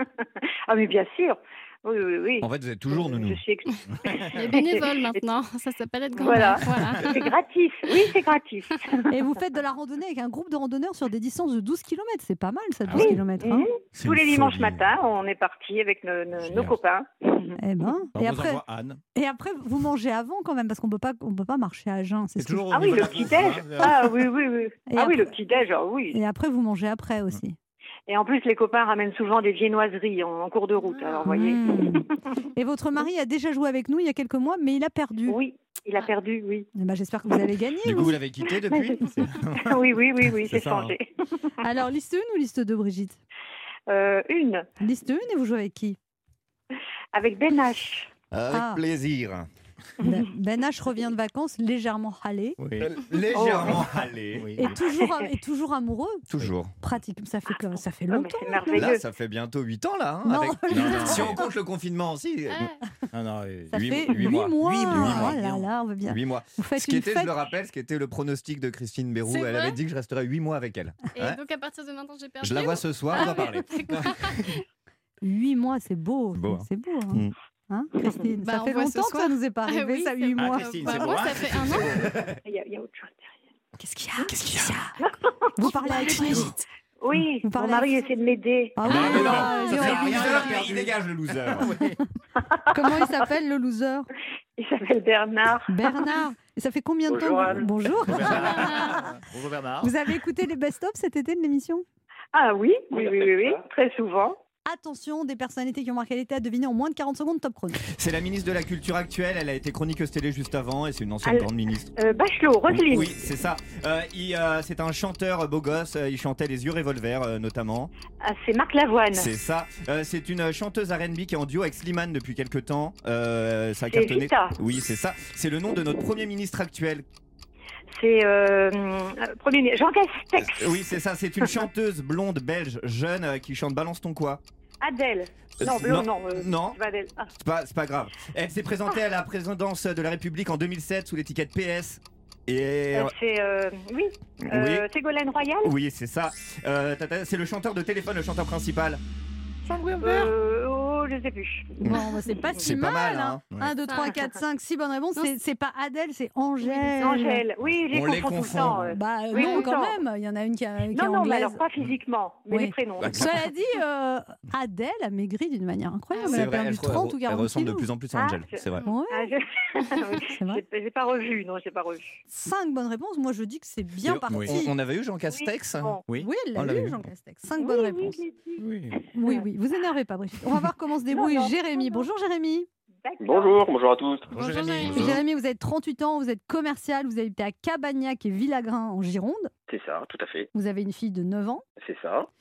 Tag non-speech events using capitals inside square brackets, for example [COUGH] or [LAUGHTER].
Ah mais bien sûr. Oui, oui, oui. En fait, vous êtes toujours Je nounou. suis ex- [LAUGHS] Les [LAUGHS] bénévoles maintenant, ça s'appelle être grand Voilà. voilà. C'est gratis. Oui, c'est gratis. Et vous faites de la randonnée avec un groupe de randonneurs sur des distances de 12 km. C'est pas mal, ça, hein. Ah 12 oui. km. Mhm. Tous les dimanches matin, on est parti avec nos, nos- nos Génial. copains. Eh ben, On et, vous après, envoie Anne. et après, vous mangez avant quand même, parce qu'on peut pas, on peut pas marcher à jeun. C'est C'est ce que je- toujours au Ah oui, niveau de la le petit conf, déj. hein, vers- Ah oui, oui, oui. Et ah oui, après- le petit déj. Ah oui. Et après, vous mangez après aussi. Et en plus, les copains ramènent souvent des viennoiseries en, en cours de route. Alors, vous voyez. Mmh. Et votre mari a déjà joué avec nous il y a quelques mois, mais il a perdu. Oui, il a perdu. Oui, Eh ben, J'espère que vous allez gagner. Du coup, vous. vous l'avez quitté depuis hein. oui, oui, oui, oui. C'est J'ai ça, changé. [LAUGHS] Alors, liste 1 ou liste 2, Brigitte Euh, une Liste 1 et vous jouez avec qui avec Ben H. Avec Ah. plaisir. Ben Ben H revient de vacances légèrement râlé Oui. Euh, Légèrement allé. Oui. et toujours, am- et toujours amoureux. Toujours. Pratique, ça fait, comme- ça fait Ah, mais longtemps. c'est maintenant. merveilleux. Là, ça fait bientôt 8 ans, là. hein, [LAUGHS] Non. Non, non, Si on mais- compte le confinement aussi, Ah, Ah non, oui. Ça Huit- fait huit 8 mois. mois. Huit mois. Oh là là, on veut bien. 8 mois. Vous faites Ce qui une était, je fête. le rappelle, ce qui était le pronostic de Christine Béroux, C'est elle vrai avait dit que je resterais 8 mois avec elle. Et Ouais. donc à partir de maintenant, j'ai perdu. Ah Je la vois ce soir, on va parler. 8 mois, c'est beau. C'est beau, hein. C'est beau. hein. Mm. Hein, Christine Bah, Ça on fait voit ce longtemps que ça soir. nous est pas Ah arrivé, oui, ça, c'est 8 vrai. mois. Ah, Christine, Bah, c'est moi, bon, ça fait un an. Il y, a- il y a autre chose derrière. Qu'est-ce qu'il y a Qu'est-ce qu'il y a [LAUGHS] Vous parlez avec nous Oui, Vous parlez mon mari avec- essaie de m'aider. Ah oui, Non, mais non, ah, ça oui, sert à on- rien, il il a a perdu. perdu. Il dégage le loser. Ah Comment il s'appelle le loser Il s'appelle Bernard. Bernard. Et ça fait combien de Bonjour, temps que- Anne. Bonjour. Bonjour Bernard. Vous avez écouté les best-of cet été de l'émission Ah oui, oui, oui, oui, oui, ça. très souvent. Attention, des personnalités qui ont marqué l'été à deviner en moins de 40 secondes top chrono. C'est la ministre de la Culture actuelle, elle a été chroniqueuse télé juste avant et c'est une ancienne Alors- grande ministre. Euh, Bachelot, Roselyne, Oui, c'est ça. Euh, il, euh, c'est un chanteur euh, beau gosse, euh, il chantait Les Yeux Revolver euh, notamment. Ah, c'est Marc Lavoine, C'est ça. Euh, c'est une euh, chanteuse RB qui est en duo avec Slimane depuis quelques temps. Euh, ça a c'est cartonné. Vita, Oui, c'est ça. C'est le nom de notre Premier ministre actuel. c'est euh, euh, premier ministre- Jean Castex, Euh, Oui, c'est ça. C'est une chanteuse blonde belge jeune euh, qui chante Balance ton quoi. Adèle. Euh, Non, Blanc, non, euh, non. c'est pas Adèle. Ah, C'est pas, c'est pas grave. Elle s'est présentée à la présidence de la République en 2007 sous l'étiquette PS. Et euh, c'est euh, oui, euh, Ségolène Royal, oui, c'est ça. Euh, tata, c'est le chanteur de téléphone, le chanteur principal. euh, oh, je sais plus. Bon, bah, c'est pas si C'est pas mal, hein. Ouais. 1, 2, 3, 4, 5, 6 bonnes réponses. Non, C'est- C'est pas Adèle, c'est Angèle. Angèle, oui, je On les les confonds tout le confond. temps. euh. Bah euh, Oui, non, tout le quand temps. même. Il y en a une qui, a- qui est Non, non, mais anglaise. alors pas physiquement, mais Oui. les prénoms. Bah, Cela dit, euh, Adèle a maigri d'une manière incroyable. Ah, elle c'est a perdu 30 ou 40 ressemble de kilos. plus en plus à Angel, Ah, je- c'est vrai. Ouais, Ah, je- [LAUGHS] c'est vrai. J'ai j'ai pas revu, non, j'ai pas revu. 5 bonnes réponses. Moi, je dis que c'est bien Et- parti. oui. On, on avait eu Jean Castex hein. bon. Oui. Oui, elle On l'a l'avait eu, vu. Jean Castex. 5 bonnes Oui, oui, réponses. oui, oui. Oui. Oui, oui. Vous énervez pas, Brigitte. On va voir comment se débrouille [LAUGHS] Non, non. Jérémy. Bonjour, Jérémy. D'accord. Bonjour, bonjour à tous. Bonjour, Jérémy. Jérémy. Jérémy, vous êtes 38 ans, vous êtes commercial, vous habitez à Cabagnac et Villagrain en Gironde. C'est ça, tout à fait. Vous avez une fille de 9 ans. C'est ça.